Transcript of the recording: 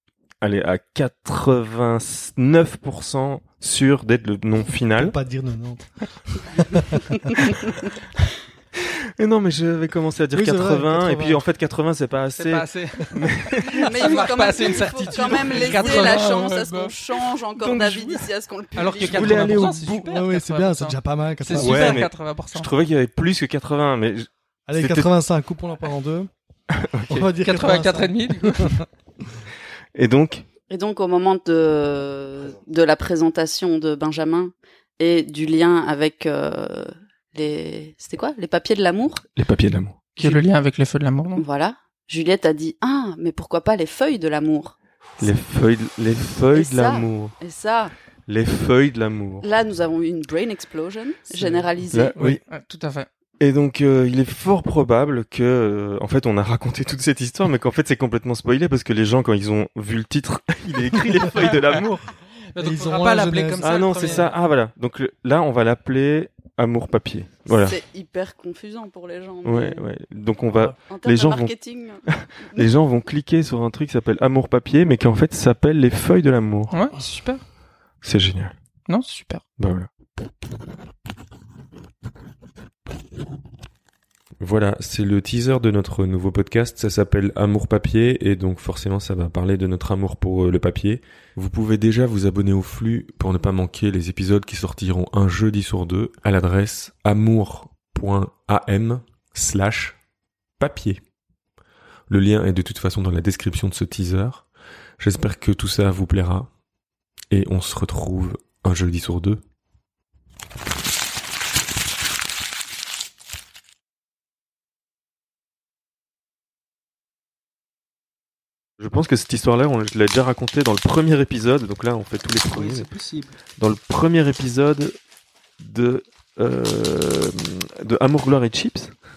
allez, à 89% sûr d'être le nom final. Pour pas dire 90. Et non, mais je vais commencer à dire Oui, c'est vrai, 80, et 80. puis en fait 80 c'est pas assez. C'est pas assez. Mais Ça il faut marque quand pas même, assez une il faut certitude. quand même laisser 80, la chance ouais, à ce qu'on bah. change encore Donc, d'avis je- d'ici à ce qu'on le publie. Alors que Je voulais aller au 80%, c'est bout. super. Ouais, ouais, c'est bien, c'est 80%. déjà pas mal. C'est 80. Ouais, super, mais- 80%. Je trouvais qu'il y avait plus que 80, mais je- Allez, C'était- 85, coupons la part en deux. On va dire 84 et 85. demi, du coup. et donc, Et donc, au moment de, de la présentation de Benjamin et du lien avec euh, les. C'était quoi Les papiers de l'amour les papiers de l'amour. Qui est le lien avec les feux de l'amour, non Voilà. Juliette a dit Ah, mais pourquoi pas les feuilles de l'amour Les feuilles, de- les feuilles Et de ça l'amour. Et ça, Les feuilles de l'amour. là, nous avons eu une brain explosion C'est- généralisée. Là, Euh, oui. Ouais, Tout à fait. Et donc, euh, il est fort probable que, euh, en fait, on a raconté toute cette histoire, mais qu'en fait, c'est complètement spoilé parce que les gens, quand ils ont vu le titre, il est écrit les feuilles de l'amour. Donc, ils faudra auront pas la l'appeler genèse. comme ça. Ah le non, c'est premier. ça. Ah voilà. Donc le- là, on va l'appeler amour papier. Voilà. C'est hyper confusant pour les gens. mais Ouais, ouais. Donc on va, En termes Les gens de vont- marketing, les gens vont cliquer sur un truc qui s'appelle amour papier, mais qui en fait s'appelle les feuilles de l'amour. Ouais, super. C'est génial. Non, c'est super. Bah voilà. Voilà, c'est le teaser de notre nouveau podcast. Ça s'appelle Amour Papier et donc forcément ça va parler de notre amour pour euh, le papier. Vous pouvez déjà vous abonner au flux pour ne pas manquer les épisodes qui sortiront un jeudi sur deux à l'adresse amour.am slash papier. Le lien est de toute façon dans la description de ce teaser. J'espère que tout ça vous plaira et on se retrouve un jeudi sur deux. Je pense que cette histoire-là, on je l'ai déjà racontée dans le premier épisode. Donc là, on fait tous les premiers. possible. dans le premier épisode de euh, de Amour, Gloire et Chips.